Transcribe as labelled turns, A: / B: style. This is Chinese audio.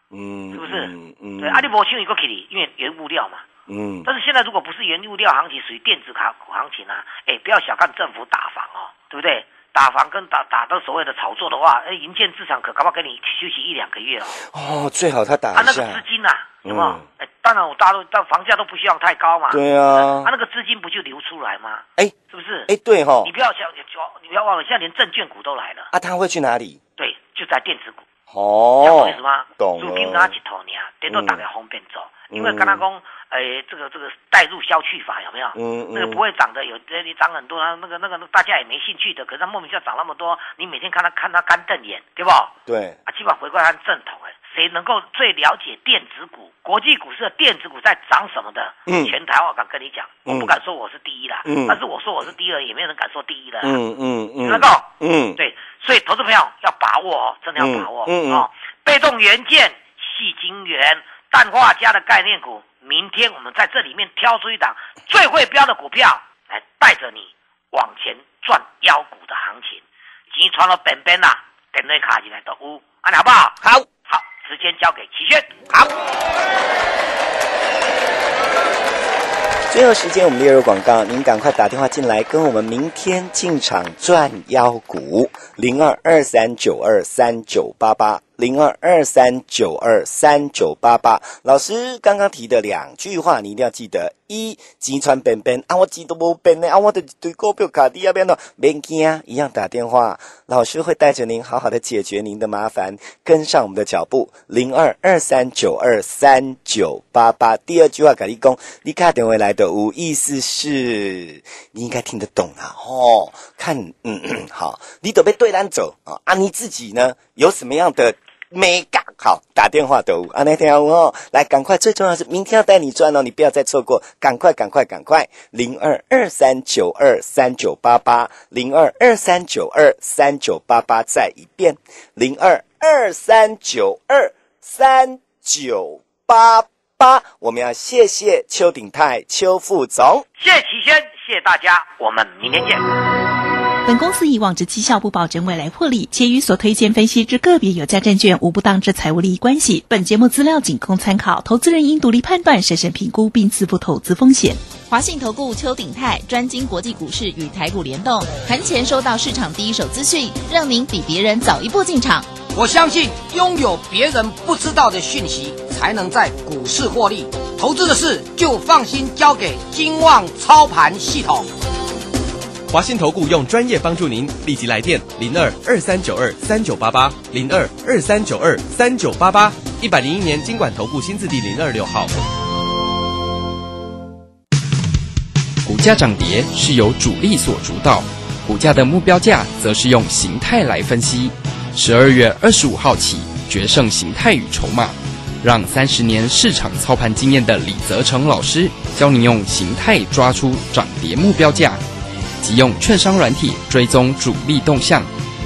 A: 嗯，
B: 是不是
A: 嗯嗯，
B: 对，啊，你无抢伊个起哩，因为原物料嘛。
A: 嗯，
B: 但是现在如果不是原物料行情，属于电子卡股行情啊，哎，不要小看政府打房哦，对不对？打房跟打打的所谓的炒作的话，哎，银建市场可搞不好给你休息一两个月哦。
A: 哦，最好他
B: 啊
A: 打，一
B: 那个资
A: 下，
B: 金呐、啊，有没有
A: 嗯？
B: 哎、当然我大陆但房价都不希望太高嘛。
A: 对啊
B: 啊，那个资金不就流出来吗？
A: 哎
B: 是不是？
A: 哎，对哈
B: 你，不要想，你不要忘了，现在连证券股都来了，
A: 啊，他会去哪里？
B: 对，就在电子股。讲
A: 哦
B: 懂意思吗？，
A: 懂
B: 资金拿
A: 了
B: 一，头呢，等到大家方便走。
A: 嗯
B: 因为刚刚讲，诶、这个这个带入消去法有没有？
A: 嗯嗯
B: 那个不会涨的有，这你涨很多，然后那个那个大家也没兴趣的，可是它莫名其妙涨那么多，你每天看它看它干瞪眼，对不？啊，
A: 对，
B: 基本上回过来看正统哎，谁能够最了解电子股、国际股市的电子股在涨什么的？
A: 嗯
B: 全台湾我敢跟你讲，
A: 嗯
B: 我不敢说我是第一啦，
A: 嗯
B: 但是我说我是第二，也没有人敢说第一的啦。
A: 嗯嗯嗯，
B: 那个
A: 嗯，
B: 对，所以投资朋友要把握哦，真的要把握、
A: 嗯嗯嗯
B: 哦。被动元件、细晶圆、氮化镓的概念股，明天我们在这里面挑出一档最会标的股票，来带着你往前赚妖股的行情。集传了本本呐，等那卡进来都有，安好不好？
A: 好，
B: 好，时间交给齐轩。
A: 最后时间我们列入广告，您赶快打电话进来，跟我们明天进场赚妖股，零二二三九二三九八八，零二二三九二三九八八。老师刚刚提的两句话，你一定要记得：一，击穿本本啊，我记都不本呢啊，我的对股票卡地要变的，别惊啊，一样打电话，老师会带着您好好的解决您的麻烦，跟上我们的脚步，零二二三九二三九八八。第二句话，跟你讲，你打电话来的无意思是，你应该听得懂啊，哦，看，嗯嗯，好，你准备对单走啊，啊，你自己呢有什么样的美感？好，打电话都啊，那天啊，哦，来，赶快，最重要是明天要带你赚哦，你不要再错过，赶快，赶快，赶快，零二二三九二三九八八，零二二三九二三九八八，再一遍，零二二三九二三九八八，我们要谢谢邱鼎泰邱副总。
B: 谢谢齐轩，谢谢大家，我们明天见。
C: 本公司以往之绩效不保证未来获利，且与所推荐分析之个别有价证券无不当之财务利益关系。本节目资料仅供参考，投资人应独立判断、审慎评估并自负投资风险。
D: 华信投顾邱鼎泰专精国际股市与台股联动，盘前收到市场第一手资讯，让您比别人早一步进场。
E: 我相信拥有别人不知道的讯息，才能在股市获利。投资的事就放心交给金旺操盘系统。
F: 华信投顾用专业帮助您，立即来电零二二三九二三九八八零二二三九二三九八八，一百零一年经管投顾新字第零二六号。
G: 股价涨跌是由主力所主导，股价的目标价则是用形态来分析。十二月二十五号起，决胜形态与筹码，让三十年市场操盘经验的李泽成老师教你用形态抓出涨跌目标价，即用券商软体追踪主力动向。